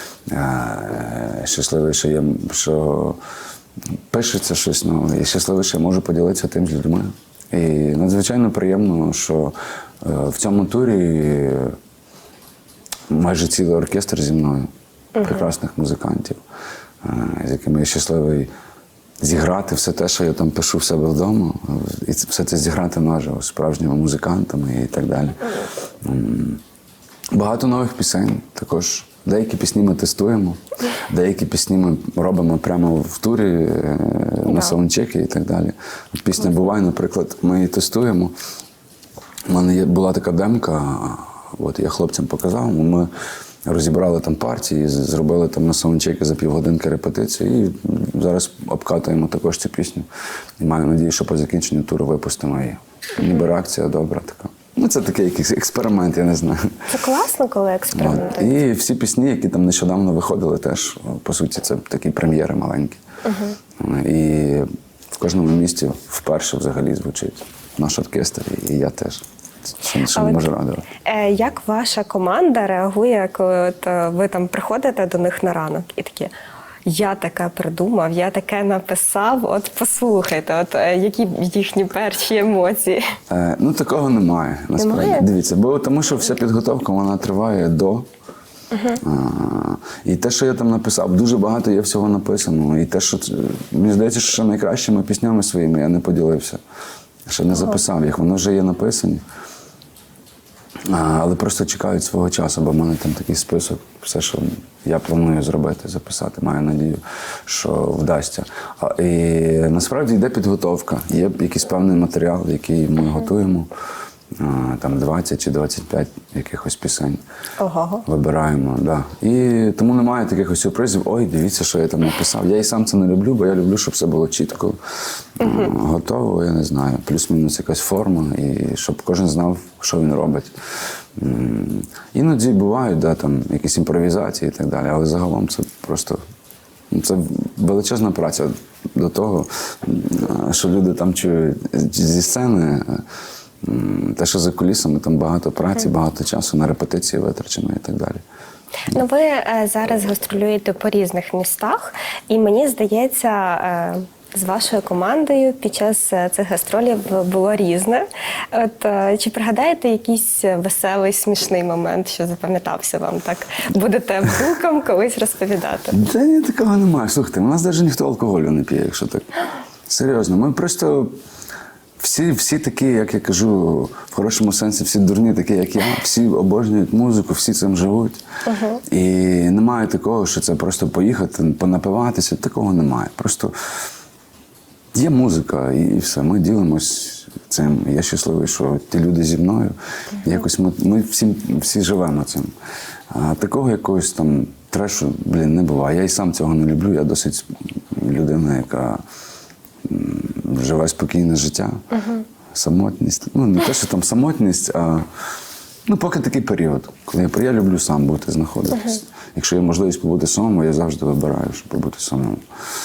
Е, Щасливий, що є, що пишеться щось нове, і щасливий, що я можу поділитися тим з людьми. І надзвичайно приємно, що в цьому турі майже цілий оркестр зі мною, прекрасних музикантів, е, з якими я щасливий зіграти все те, що я там пишу в себе вдома, і все це зіграти наживо з справжніми музикантами і так далі. Багато нових пісень також. Деякі пісні ми тестуємо, деякі пісні ми робимо прямо в турі е, на саундчеки і так далі. Пісня буває, наприклад, ми її тестуємо. У мене була така демка, от я хлопцям показав, ми розібрали там партії, зробили там на саундчеки за півгодинки репетиції і зараз обкатуємо також цю пісню. І маю надію, що по закінченню туру випустимо її. Ніби реакція добра така. Ну, це такий якийсь експеримент, я не знаю. Це класно, коли От. І всі пісні, які там нещодавно виходили, теж по суті це такі прем'єри маленькі. І в кожному місті вперше взагалі звучить наш оркестр, і я теж. Що А не може. Е, Як ваша команда реагує, коли от е, ви там приходите до них на ранок і такі. Я таке придумав, я таке написав. От послухайте, от е, які їхні перші емоції. Е, ну такого немає. Насправді Немає? дивіться, бо тому що вся підготовка вона триває до. А, і те, що я там написав, дуже багато є всього написано. І те, що мені здається, що найкращими піснями своїми я не поділився. Ще не записав їх, вони вже є написані. Але просто чекають свого часу, бо в мене там такий список, все, що я планую зробити, записати, маю надію, що вдасться. І насправді йде підготовка, є якийсь певний матеріал, який ми готуємо. Там 20 чи 25 якихось пісень Ого. вибираємо. Да. І тому немає таких ось сюрпризів. Ой, дивіться, що я там написав. Я і сам це не люблю, бо я люблю, щоб все було чітко, готово, я не знаю, плюс-мінус якась форма, і щоб кожен знав, що він робить. Іноді бувають да, там, якісь імпровізації і так далі, але загалом це просто ну, це величезна праця до того, що люди там чують зі сцени. Те, що за кулісами, там багато праці, багато часу на репетиції витрачено і так далі. Ну, ви е, зараз гастролюєте по різних містах, і мені здається, е, з вашою командою під час е, цих гастролів було різне. От е, чи пригадаєте якийсь веселий, смішний момент, що запам'ятався вам так? Будете внукам колись розповідати? Та ні, такого немає. Слухайте, у нас навіть ніхто алкоголю не п'є, якщо так. Серйозно, ми просто всі, всі такі, як я кажу, в хорошому сенсі, всі дурні, такі, як я, всі обожнюють музику, всі цим живуть. І немає такого, що це просто поїхати, понапиватися. Такого немає. Просто є музика, і, все. Ми ділимось цим. Я щасливий, що ті люди зі мною. Якось ми, ми всі, всі живемо цим. А такого якогось там трешу, блін, не буває. Я і сам цього не люблю. Я досить людина, яка живе спокійне життя. Самотність. Ну, не те, що там самотність, а ну, поки такий період, коли я, я люблю сам бути, знаходитись. Якщо є можливість побути самому, я завжди вибираю, щоб побути самому.